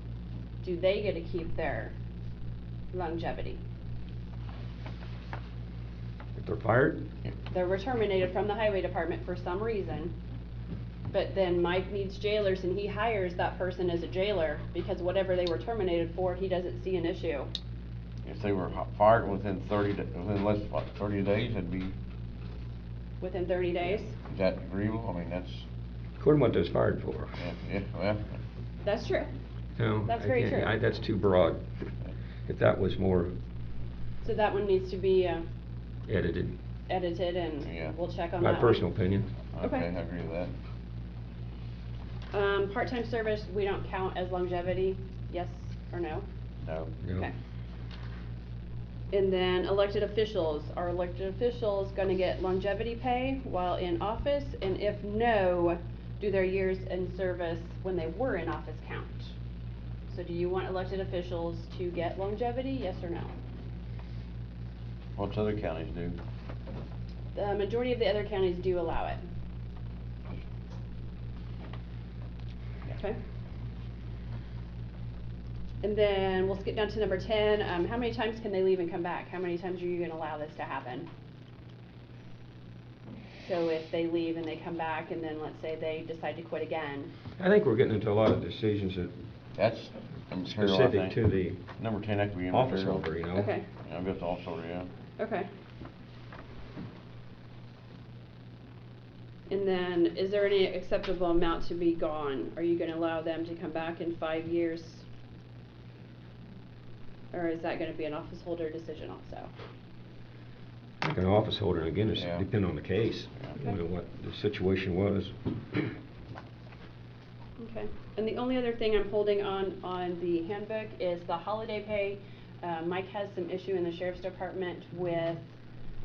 do they get to keep their longevity? If they're fired, They were terminated from the highway department for some reason, but then Mike needs jailers and he hires that person as a jailer, because whatever they were terminated for, he doesn't see an issue. If they were hi- fired within thirty, da- within less, than, what, thirty days, it'd be, Within thirty days? is that agreeable? I mean, that's, according to what they're fired for. yeah, yeah, well, That's true. No, That's I very can't- true. I- That's too broad. If that was more So that one needs to be uh, edited, edited Yeah. and we'll check on that my one. personal opinion. okay, Okay. I agree with that. Um, part-time service, we don't count as longevity, yes or no? No, No. Okay. And then elected officials, are elected officials gonna get longevity pay while in office? And if no, do their years in service when they were in office count? So do you want elected officials to get longevity, yes or no? what's other counties do? The majority of the other counties do allow it. Okay. And then we'll skip down to number ten, um, how many times can they leave and come back? How many times are you gonna allow this to happen? So if they leave and they come back and then let's say they decide to quit again, I think we're getting into a lot of decisions that That's material, I specific think. to the Number ten, that could be. office material. holder, you know? okay, Yeah, I guess also, yeah. okay. And then, is there any acceptable amount to be gone? Are you gonna allow them to come back in five years? Or is that gonna be an office holder decision also? I think an office holder, again, it's Yeah. depend on the case, Yeah. you know, what the situation was. Okay, and the only other thing I'm holding on, on the handbook is the holiday pay. Uh, Mike has some issue in the sheriff's department with